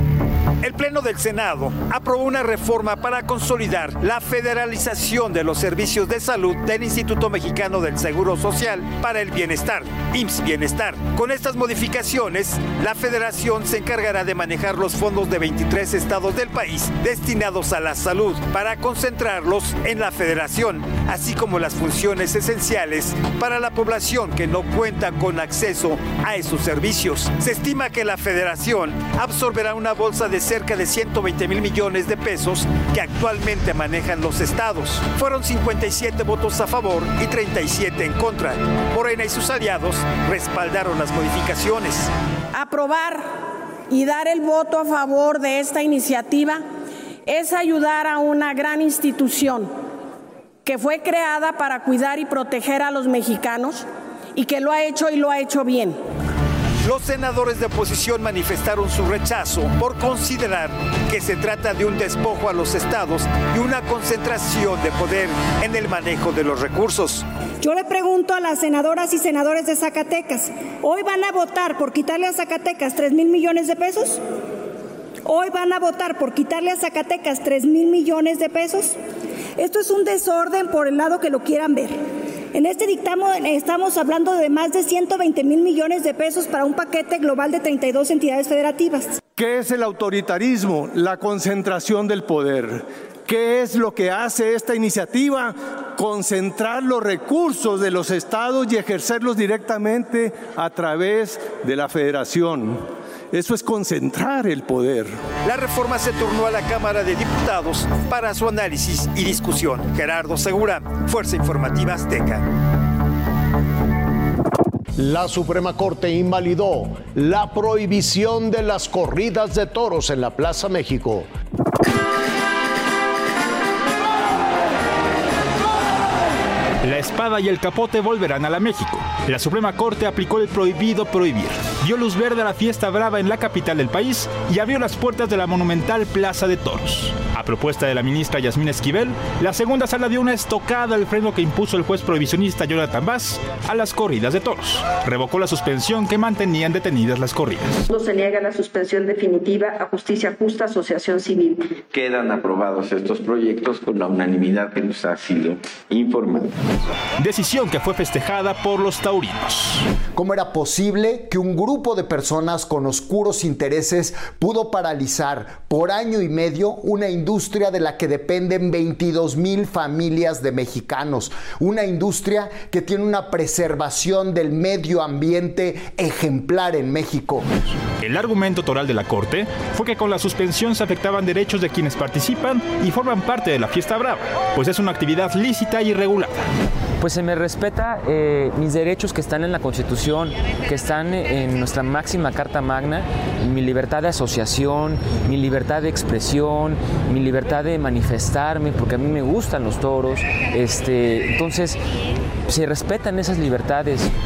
El Pleno del Senado aprobó una reforma para consolidar la federalización de los servicios de salud del Instituto Mexicano del Seguro Social para el Bienestar, IMSS Bienestar. Con estas modificaciones, la federación se encargará de manejar los fondos de 23 estados del país destinados a la salud para concentrarlos en la federación, así como las funciones esenciales para la población que no cuenta con acceso a esos servicios. Se estima que la federación absorberá una bolsa de cerca de 120 mil millones de pesos que actualmente manejan los estados. Fueron 57 votos a favor y 37 en contra. Morena y sus aliados respaldaron las modificaciones. Aprobar y dar el voto a favor de esta iniciativa es ayudar a una gran institución que fue creada para cuidar y proteger a los mexicanos y que lo ha hecho y lo ha hecho bien. Los senadores de oposición manifestaron su rechazo por considerar que se trata de un despojo a los estados y una concentración de poder en el manejo de los recursos. Yo le pregunto a las senadoras y senadores de Zacatecas, ¿hoy van a votar por quitarle a Zacatecas 3 mil millones de pesos? ¿Hoy van a votar por quitarle a Zacatecas 3 mil millones de pesos? Esto es un desorden por el lado que lo quieran ver. En este dictamen estamos hablando de más de 120 mil millones de pesos para un paquete global de 32 entidades federativas. ¿Qué es el autoritarismo? La concentración del poder. ¿Qué es lo que hace esta iniciativa? Concentrar los recursos de los estados y ejercerlos directamente a través de la federación. Eso es concentrar el poder. La reforma se turnó a la Cámara de Diputados para su análisis y discusión. Gerardo Segura, Fuerza Informativa Azteca. La Suprema Corte invalidó la prohibición de las corridas de toros en la Plaza México. La espada y el capote volverán a la México. La Suprema Corte aplicó el prohibido prohibir. Dio luz verde a la fiesta brava en la capital del país y abrió las puertas de la monumental Plaza de Toros. A propuesta de la ministra Yasmín Esquivel, la segunda sala dio una estocada al freno que impuso el juez prohibicionista Jonathan Bass a las corridas de toros. Revocó la suspensión que mantenían detenidas las corridas. No se niega la suspensión definitiva a Justicia Justa Asociación Civil. Quedan aprobados estos proyectos con la unanimidad que nos ha sido informada. Decisión que fue festejada por los taurinos. ¿Cómo era posible que un grupo de personas con oscuros intereses pudo paralizar por año y medio una industria de la que dependen 22 mil familias de mexicanos? Una industria que tiene una preservación del medio ambiente ejemplar en México. El argumento toral de la Corte fue que con la suspensión se afectaban derechos de quienes participan y forman parte de la fiesta brava, pues es una actividad lícita y regulada pues se me respeta eh, mis derechos que están en la Constitución, que están en nuestra máxima Carta Magna, mi libertad de asociación, mi libertad de expresión, mi libertad de manifestarme, porque a mí me gustan los toros. Este, entonces, se respetan esas libertades.